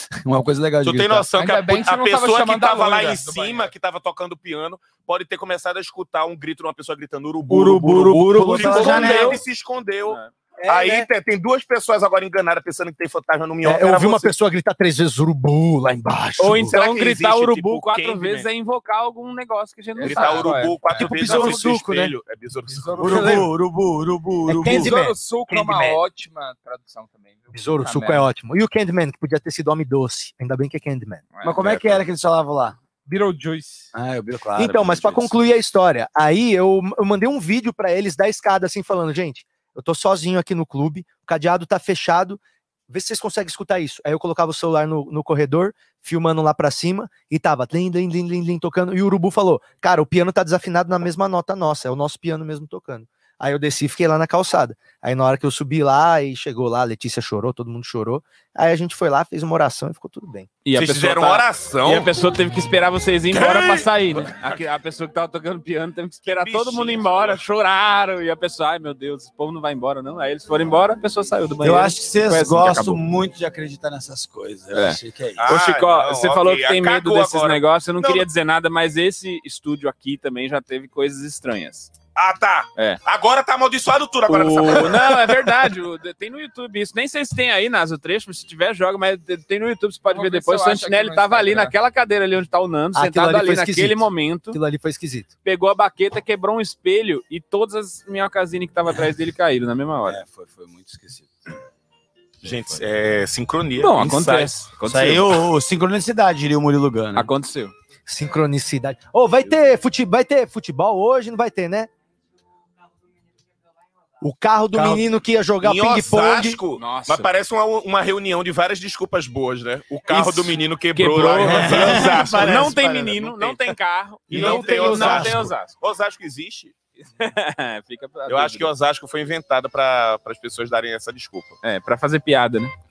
Uma coisa legal de Tu tem gritar. noção que a, Ainda bem que você a não tava pessoa que chamando a tava lá loira em do cima, banheiro. que tava tocando piano, pode ter começado a escutar um grito de uma pessoa gritando urubu, Urubu, urubu, urubu, Ficou pela com medo janela. e se escondeu. É, Aí né? te- tem duas pessoas agora enganadas pensando que tem fantasma no minhoca. É, eu era ouvi uma você. pessoa gritar três vezes urubu lá embaixo. Ou Será então que gritar existe, urubu tipo, quatro Candyman? vezes é invocar algum negócio que a gente não Gritar sabe. qual é. urubu quatro Tipo vezes besouro na frente do suco, né? espelho. É besouro suco. Urubu, urubu, urubu, urubu. Candyman. Besouro Suco é uma Candyman. ótima tradução também. viu? Besouro, Puta suco merda. é ótimo. E o Candyman, que podia ter sido homem doce. Ainda bem que é Candyman. Mas como é que era que eles falavam lá? é- Beetlejuice. Ah, eu vi, claro. então, mas pra Beetlejuice. concluir a história, aí eu, eu mandei um vídeo pra eles da escada, assim, falando, gente, eu tô sozinho aqui no clube, o cadeado tá fechado, vê se vocês conseguem escutar isso. Aí eu colocava o celular no, no corredor, filmando lá pra cima, e tava lim, lim, lim, lim, lim, tocando, e o Urubu falou, cara, o piano tá desafinado na mesma nota nossa, é o nosso piano mesmo tocando. Aí eu desci e fiquei lá na calçada. Aí na hora que eu subi lá e chegou lá, a Letícia chorou, todo mundo chorou. Aí a gente foi lá, fez uma oração e ficou tudo bem. E a Vocês pessoa fizeram tá- oração. E a pessoa teve que esperar vocês ir embora pra sair, né? A, a pessoa que tava tocando piano teve que esperar Que todo mundo ir bichinho, embora, cara. choraram. E a pessoa, ai meu Deus, esse povo não vai embora, não. Aí eles foram embora, a pessoa saiu do banheiro. Eu acho que vocês Foi assim que gostam acabou. muito de acreditar nessas coisas. Eu É. achei que é isso. Ô, Ah, Chico, não, você ok, falou que tem medo acabou desses agora. negócios. Eu não, Não, queria dizer nada, mas esse estúdio aqui também já teve coisas estranhas. Ah, tá. É. Agora tá amaldiçoado tudo agora nessa O- porra. Não, é verdade. o- Tem no YouTube isso. Nem sei se tem aí, Nas, o trecho. mas Se tiver, joga. Mas tem no YouTube, você pode Vou ver ver depois. O se eu acho Santinelli aqui no tava ali Instagram. naquela cadeira ali onde tá o Nando, Aquilo sentado ali ali foi naquele esquisito. momento. Aquilo ali foi esquisito. Pegou a baqueta, quebrou um espelho e todas as minhocazinhas que tava atrás dele caíram na mesma hora. É, foi, foi muito esquecido. Gente, é sincronia. Bom, insight. acontece. Isso Aconteceu. aí, ô, ô, sincronicidade, diria o Murilo Gano. Aconteceu. Sincronicidade. Ô, vai ter fute... vai ter futebol hoje, não vai ter, né? O carro do Carro- menino que ia jogar Em ping-pong. Osasco, Nossa. mas parece uma, uma reunião de várias desculpas boas, né? O carro Isso. do menino quebrou. Quebrou. lá em Osasco. Parece, não tem parece, menino, não tem, carro E não tem Não Osasco. tem Osasco. É, Osasco existe? Fica Eu acho que Osasco foi inventada para as pessoas darem essa desculpa. É, pra fazer piada, né?